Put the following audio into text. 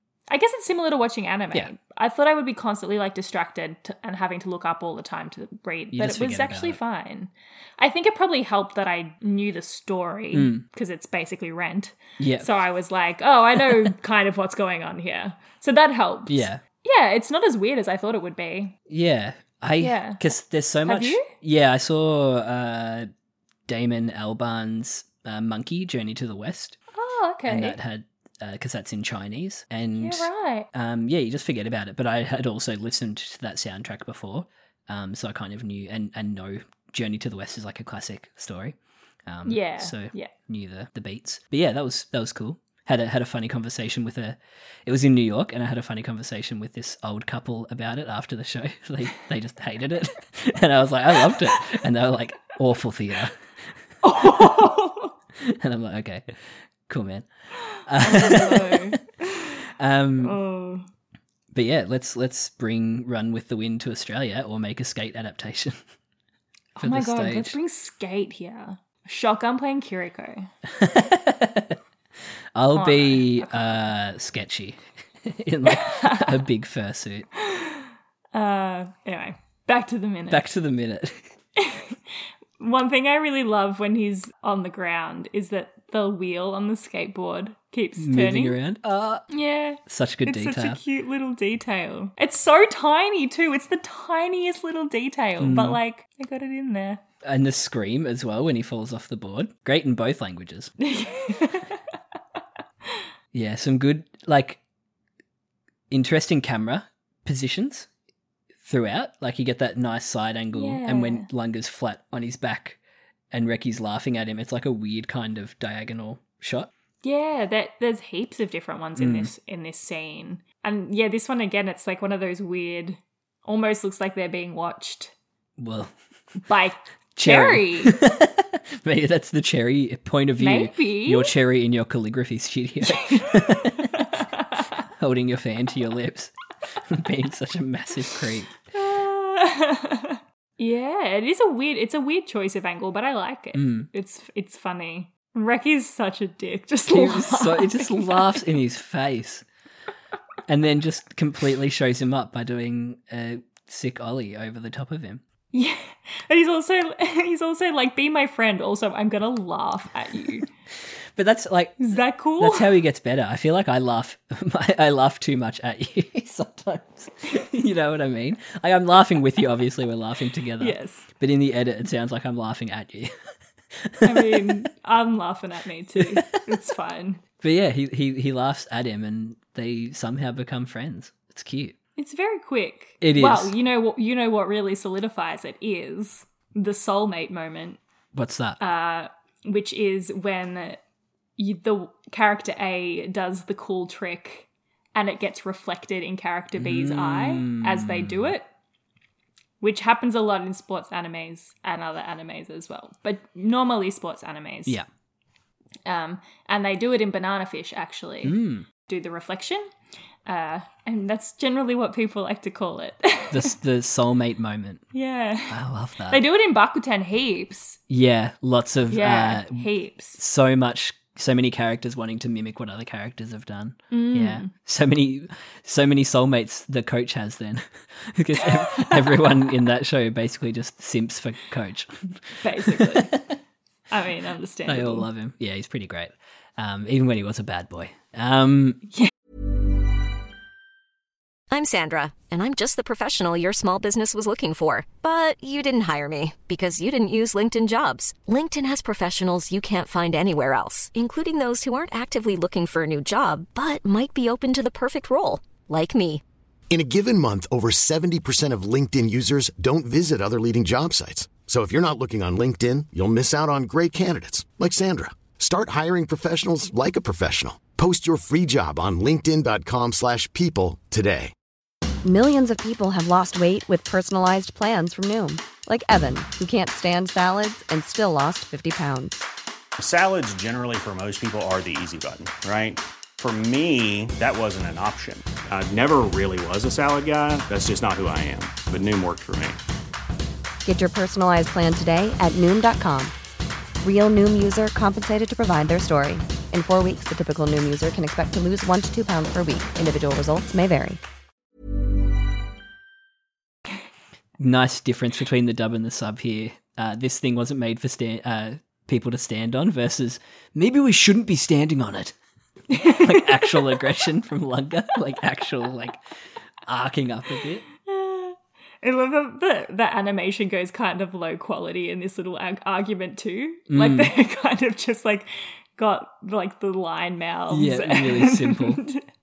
I guess it's similar to watching anime. Yeah. I thought I would be constantly like distracted to, and having to look up all the time to read, You but just it was forget about actually it. fine. I think it probably helped that I knew the story Mm. because it's basically Rent. yeah, So I was like, oh, I know kind of what's going on here. So that helped. yeah. yeah, it's not as weird as I thought it would be. Yeah. I Yeah. because there's so much. you? Yeah, I saw uh, Damon Albarn's uh, Monkey Journey to the West, Oh, okay. and that had because that's in Chinese, yeah, and right. um, yeah, you just forget about it. But I had also listened to that soundtrack before, um, so I kind of knew and and know Journey to the West is like a classic story. Um, Yeah. so yeah. knew the the beats. But yeah, that was that was cool. Had a had a funny conversation with a it was in New York and I had a funny conversation with this old couple about it after the show. They they just hated it. And I was like, I loved it. And they were like, awful theatre. Oh, And I'm like, okay, cool man. no. Um oh. but yeah, let's let's bring Run with the Wind to Australia or make a skate adaptation. oh for my the god, stage. let's bring skate here. Shotgun playing Kiriko. I'll be uh sketchy in like a big fursuit. Uh, anyway, back to the minute. Back to the minute. One thing I really love when he's on the ground is that the wheel on the skateboard keeps Moving turning. Oh, around. Uh, Yeah. such good It's detail. such a cute little detail. It's so tiny too. It's the tiniest little detail, but Mm. like I got it in there. and the scream as well when he falls off the board. Great in both languages. yeah, some good, like, interesting camera positions throughout. Like, you get that nice side angle, and when Lunga's flat on his back and Reki's laughing at him, it's like a weird kind of diagonal shot. Yeah, that there's heaps of different ones Mm. in this in this scene. And yeah, this one again, it's like one of those weird almost looks like they're being watched Well, by Cherry. Cherry. maybe that's the cherry point of view. Maybe. Your cherry in your calligraphy studio. Holding your fan to your lips. Being such a massive creep. yeah, it is a weird it's a weird choice of angle, but I like it. Mm. It's it's funny. Reki's such a dick. Just He was so, laughing. it just laughs in his face, and then just completely shows him up by doing a sick ollie over the top of him. Yeah, and he's also he's also like, be my friend. Also, I'm gonna laugh at you. But that's like Is that cool? that's how he gets better. I feel like I laugh, I, I laugh too much at you sometimes. you know what I mean? Like I'm laughing with you. Obviously, we're laughing together. yes, But in the edit, it sounds like I'm laughing at you. I mean, I'm laughing at me too. It's fine. But yeah, he he he laughs at him, and they somehow become friends. It's cute. It's very quick. It is. Well, you know what? You know what really solidifies it is the soulmate moment, What's that? Uh. which is when you, the character A does the cool trick, and it gets reflected in character B's eye as they do Hmm. it. Which happens a lot in sports animes and other animes as well, but normally sports animes. yeah. Um, and they do it in banana fish, actually. Hmm. Do the reflection. Uh, and that's generally what people like to call it. The, the soulmate moment. yeah. I love that. They do it in Bakuten heaps. Yeah, lots of Yeah, uh, heaps. so much so many characters wanting to mimic what other characters have done. Yeah. So many so many soulmates the coach has then. because ev- everyone in that show basically just simps for coach. Basically. I mean, They all understandable. love him. Yeah, he's pretty great. Um, even when he was a bad boy. Um, I'm Sandra, and I'm just the professional your small business was looking for. But you didn't hire me because you didn't use LinkedIn jobs. LinkedIn has professionals you can't find anywhere else, including those who aren't actively looking for a new job but might be open to the perfect role, like me. In a given month, over 70% of LinkedIn users don't visit other leading job sites. So if you're not looking on LinkedIn, you'll miss out on great candidates like Sandra. Start hiring professionals like a professional. Post your free job on linkedin.com/people slash people today. Millions of people have lost weight with personalized plans from Noom, like Evan, who can't stand salads and still lost 50 pounds. Salads, generally, for most people, are the easy button, right? For me, that wasn't an option. I never really was a salad guy. That's just not who I am. But Noom worked for me. Get your personalized plan today at Noom.com. Real Noom user compensated to provide their story. In four weeks, the typical Noom user can expect to lose one to two pounds per week. Individual results may vary. nice difference between the dub and the sub here. Uh, this thing wasn't made for sta- uh, people to stand on versus maybe we shouldn't be standing on it. like actual aggression from Lunga, like actual like arcing up a bit. I love that the, the animation goes kind of low quality in this little ag- argument too. Mm. Like they're kind of just like got like the line mouths. Yeah, really simple.